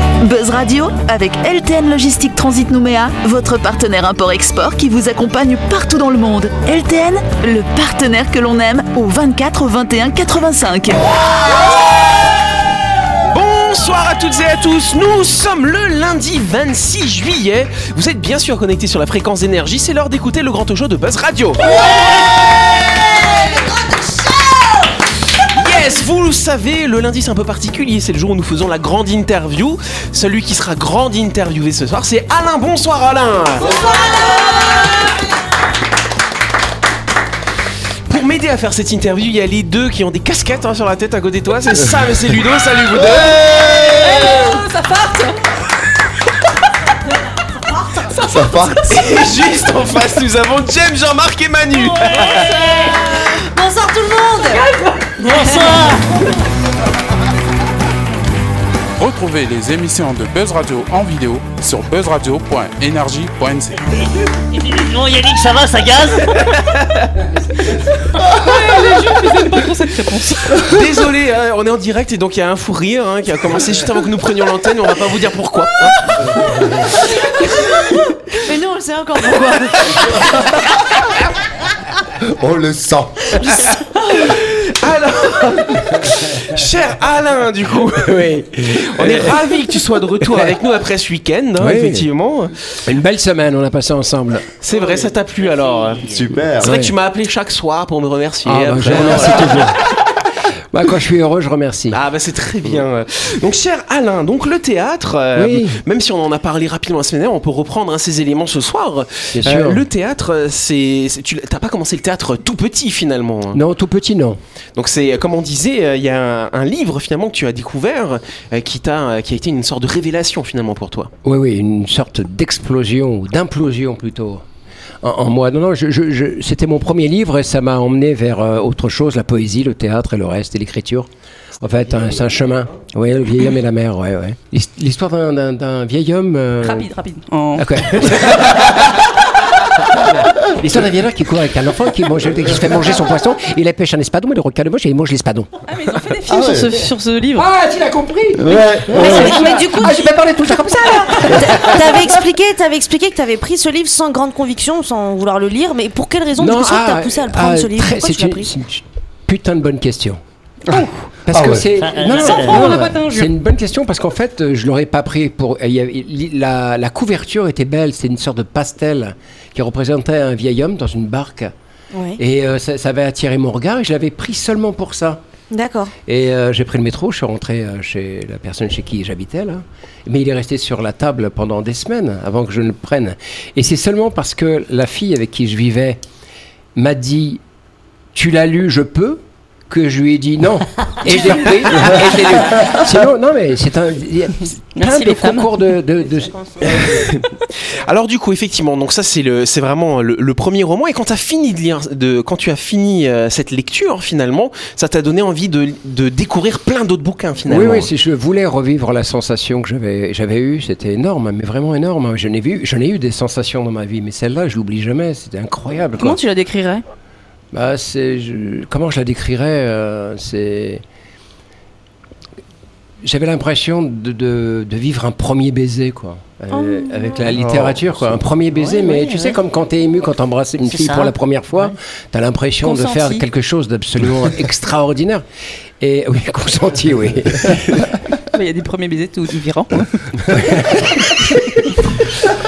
Buzz Radio avec LTN Logistique Transit Nouméa, votre partenaire import-export qui vous accompagne partout dans le monde. LTN, le partenaire que l'on aime au 24 21 85. Bonsoir à toutes et à tous, nous sommes le lundi 26 juillet. Vous êtes bien sûr connectés sur la fréquence d'énergie, c'est l'heure d'écouter le grand show de Buzz Radio. Yes, vous le savez, le lundi c'est un peu particulier, c'est le jour où nous faisons la grande interview. Celui qui sera grande interviewé ce soir, c'est Alain. Bonsoir Alain. Pour m'aider à faire cette interview, il y a les deux qui ont des casquettes hein, sur la tête à côté de toi. C'est Sam et c'est Ludo. Salut vous deux. Ça part Et juste en face, nous avons James, Jean-Marc et Manu. Bonsoir tout le monde Retrouvez les émissions de Buzz Radio en vidéo sur buzzradio.energie.nc. Non Yannick, ça va, ça gaze Désolé, hein, on est en direct et donc il y a un fou rire hein, qui a commencé juste avant que nous prenions l'antenne. On va pas vous dire pourquoi. hein. Mais nous on le sait encore pourquoi On le sent. Alors, cher Alain, du coup, on est ravis que tu sois de retour avec nous après ce week-end, hein, Oui. effectivement. Une belle semaine, on a passé ensemble. C'est vrai, ça t'a plu alors. Super. C'est vrai que tu m'as appelé chaque soir pour me remercier. Ah, bah, je remercie toujours. Bah, quand je suis heureux, je remercie. Ah bah c'est très bien. Donc cher Alain, donc le théâtre, euh, Oui. même si on en a parlé rapidement la semaine dernière, on peut reprendre hein, ces éléments ce soir. Bien sûr. le théâtre, euh, c'est, tu t'as pas commencé le théâtre tout petit finalement. hein? Non, tout petit, non. Donc c'est euh, comme on disait, euh, il y a un, un livre finalement que tu as découvert euh, qui t'a, euh, qui a été une sorte de révélation finalement pour toi. Oui, oui, une sorte d'explosion, ou d'implosion plutôt. En, en moi, non, non, je, je- je- c'était mon premier livre et ça m'a emmené vers euh, autre chose, la poésie, le théâtre et le reste, et l'écriture. En fait, c'est un chemin. Oui, le vieil homme et la mer, ouais, ouais. L'hist- L'histoire d'un- d'un d'un vieil homme. euh, Rapide, rapide. Ah, quoi. L'histoire d'un vieil homme qui court avec un enfant qui, mange, qui se fait manger son poisson. Il pêche un espadon, mais le requin le mange et il mange l'espadon. Ah, mais ils ont fait des films sur, ce, sur ce livre. Ah, tu l'as compris Ouais. mais, mais du coup, Ah, je vais parler tout ça comme ça t'avais expliqué, t'avais expliqué que t'avais pris ce livre sans grande conviction, sans vouloir le lire, mais pour quelle raison du coup, ça t'a poussé à le prendre ah, ce livre? Pourquoi tu l'as pris? une putain de bonne question. Parce Ah que ouais. c'est euh, non, non, non, c'est une bonne question parce qu'en fait euh, je l'aurais pas pris pour il y avait- li- la, la couverture était belle c'est une sorte de pastel qui représentait un vieil homme dans une barque Ouais. et euh, ça, ça avait attiré mon regard et je l'avais pris seulement pour ça D'accord. et euh, j'ai pris le métro je suis rentré euh, chez la personne chez qui j'habitais là mais il est resté sur la table pendant des semaines avant que je ne le prenne et c'est seulement parce que la fille avec qui je vivais m'a dit tu l'as lu je peux? Que je lui ai dit non et je l'ai pris et je l'ai lu sinon non mais c'est un il y a plein Merci de les femmes. concours de, de, de- Alors du coup effectivement, donc ça c'est le, c'est vraiment le, le premier roman. Et quand t'as fini de lire, de, quand tu as fini euh, cette lecture finalement, ça t'a donné envie de, de découvrir plein d'autres bouquins oui finalement. oui si je voulais revivre la sensation que j'avais j'avais eue c'était énorme mais vraiment énorme je n'ai vu j'en ai eu des sensations dans ma vie mais celle-là je l'oublie jamais c'était incroyable quoi. Comment tu la décrirais? Bah, c'est, je- comment je la décrirais euh, C'est, j'avais l'impression de, de, de vivre un premier baiser, quoi, euh, avec la littérature, quoi, un premier baiser. Ouais, mais ouais, tu sais, comme quand t'es ému quand t'embrasses une C'est fille ça. pour la première fois, t'as l'impression de faire quelque chose d'absolument extraordinaire. Et oui, consenti, oui. Il y a des premiers baisers tout différents.